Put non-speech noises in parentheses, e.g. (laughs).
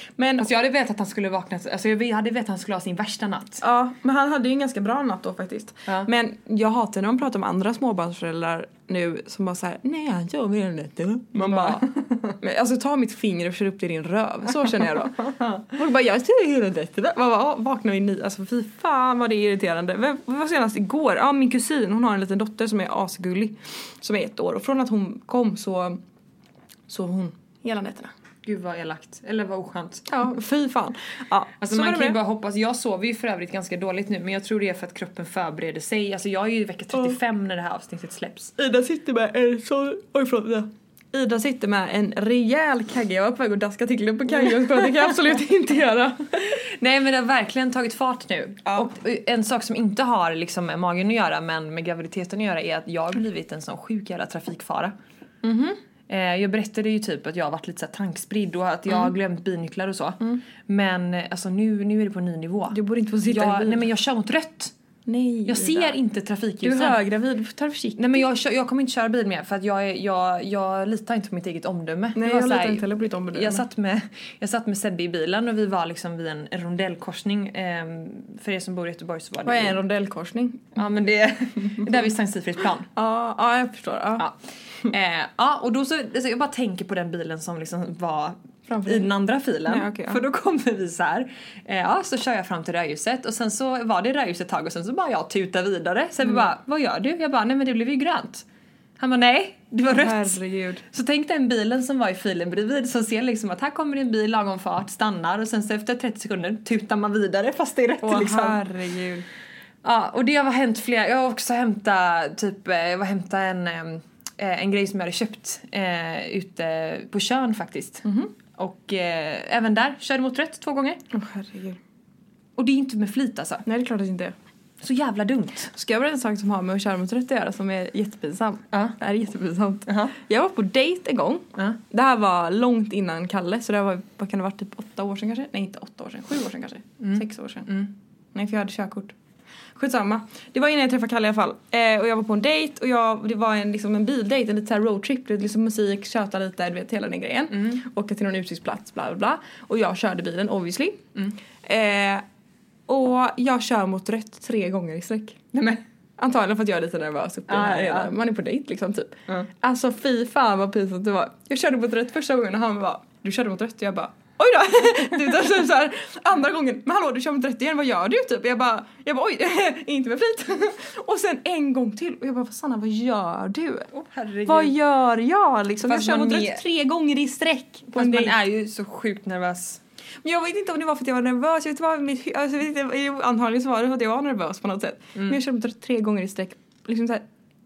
men, Alltså jag hade vetat att han skulle vakna, alltså jag hade vetat att han skulle ha sin värsta natt. ja, men han hade ju en ganska bra natt då faktiskt. Ja. Men jag hatar när de pratar om andra småbarnsföräldrar nu som bara såhär nej han sover hela nätterna. Man bara men, alltså ta mitt finger och kör upp det i din röv. Så känner jag (laughs) då. Folk bara jag sover hela nätterna. Man bara "Ja, vaknar vi ni. Alltså fy fan vad det är irriterande. Vem, vad var senast igår? Ja min kusin hon har en liten dotter som är asgullig. Som är ett år och från att hon kom så sov hon hela nätterna. Gud vad elakt. Eller vad oskönt. Ja, fy fan. Ja, Alltså så man var det kan ju med. bara hoppas. Jag sover ju för övrigt ganska dåligt nu men jag tror det är för att kroppen förbereder sig. Alltså jag är ju i Mm. vecka 35 när det här avsnittet släpps. Ida sitter med en sån... Oj förlåt Ida. Ida sitter med en rejäl kagge. Jag var på väg att daska till på kagge och bara, det kan jag absolut inte göra. Nej men det har verkligen tagit fart nu. Ja. Och eh, en sak som inte har liksom med magen att göra men med graviditeten att göra är att jag har blivit en sån sjuk jävla trafikfara. Mhm. Eh, Jag berättade ju typ att jag har varit lite så här tankspridd och att jag Mm. har glömt binycklar och så. Men eh, alltså nu, nu är det på en ny nivå. Du borde inte få sitta i jag, bil. nej men jag kör mot rött. Nej, Jag Ida. ser inte Du är trafikljusen. höggravid, ta det försiktigt. Nej men jag, kör, jag kommer inte köra bil mer för att jag, är- jag, jag litar inte på mitt eget omdöme. Det Nej var jag så här- litar inte heller på ditt omdöme. jag satt, med, jag satt med Sebbe i bilen och vi var liksom vid en rondellkorsning. Ehm, för er som bor i Göteborg så var det... Vad är en rondellkorsning? Ja men det är där vid Sankt Sigfrids plan. Ja, ja jag förstår. Ja. (laughs) Ja. Eh, ja och då så, alltså jag bara tänker på den bilen som liksom var Framför i dig. den andra filen. Nej, okej, ja. För då kommer vi så här. Eh, ja så kör jag fram till rödljuset och sen så var det rödljuset ett tag och sen så bara jag tutar vidare. Sen Mm. bara, vad gör du? Jag bara, nej men det blev ju grönt. Han bara, nej det var rött. Herregud. Så tänk den bilen som var i filen bredvid som ser liksom att här kommer en bil lagom fart, stannar och sen så efter 30 sekunder tutar man vidare fast det är rätt Åh liksom. herregud. Ja, och det har hänt flera, jag har också hämtat typ, eh, jag var hämta en, eh, en grej som jag hade köpt eh, ute på Tjörn faktiskt. Och eh, även där körde mot rött två gånger. Åh herregud. Och det är inte med flit alltså. Nej det är klart att det inte är. Så jävla dumt. Ska jag berätta en sak som har med att köra mot rött att göra som är jättepinsam? Ja. Det här är jättepinsamt. Jaha. Jag var på dejt en gång. Ja. Det här var långt innan Kalle så det här var, vad kan det ha varit, typ åtta år sedan kanske? Nej inte åtta år sedan, sju år sedan kanske? Mm. Sex år sedan? Nej för jag hade körkort. Skitsamma. Det var innan jag träffade Kalle i alla fall. Eh, och jag var på en dejt och jag, det var en, liksom en bildejt, en lite såhär roadtrip. Det är liksom musik, tjöta lite, du vet hela den grejen. Mm. Åka till någon utsiktsplats, bla bla bla. Och jag körde bilen obviously. Mm. Eh, och jag kör mot rött tre gånger i sträck. Nej men. Antagligen för att jag är lite nervös uppe i Ah, den här ja, redan. ja. Man är på dejt liksom typ. Mm. Alltså fy fan vad pinsamt det var. Jag körde mot rött första gången och han bara du körde mot rött och jag bara oj då. (laughs) typ så- så så här, andra gången men hallå du kör mot rött igen vad gör du typ? Jag bara, jag bara oj (laughs) inte med flit. (laughs) och sen en gång till och jag bara Sanna vad gör du? herregud. Vad gör jag liksom? Fast jag kör man mot är- rött tre gånger i sträck. på en Fast man dejt. är ju så sjukt nervös. Men jag vet inte om det var för att jag var nervös, jag vet inte vad mitt, hu- alltså, jag vet inte, jo, antagligen så var det för att jag var nervös på något sätt. Men jag körde mot tre gånger i sträck. Liksom så här,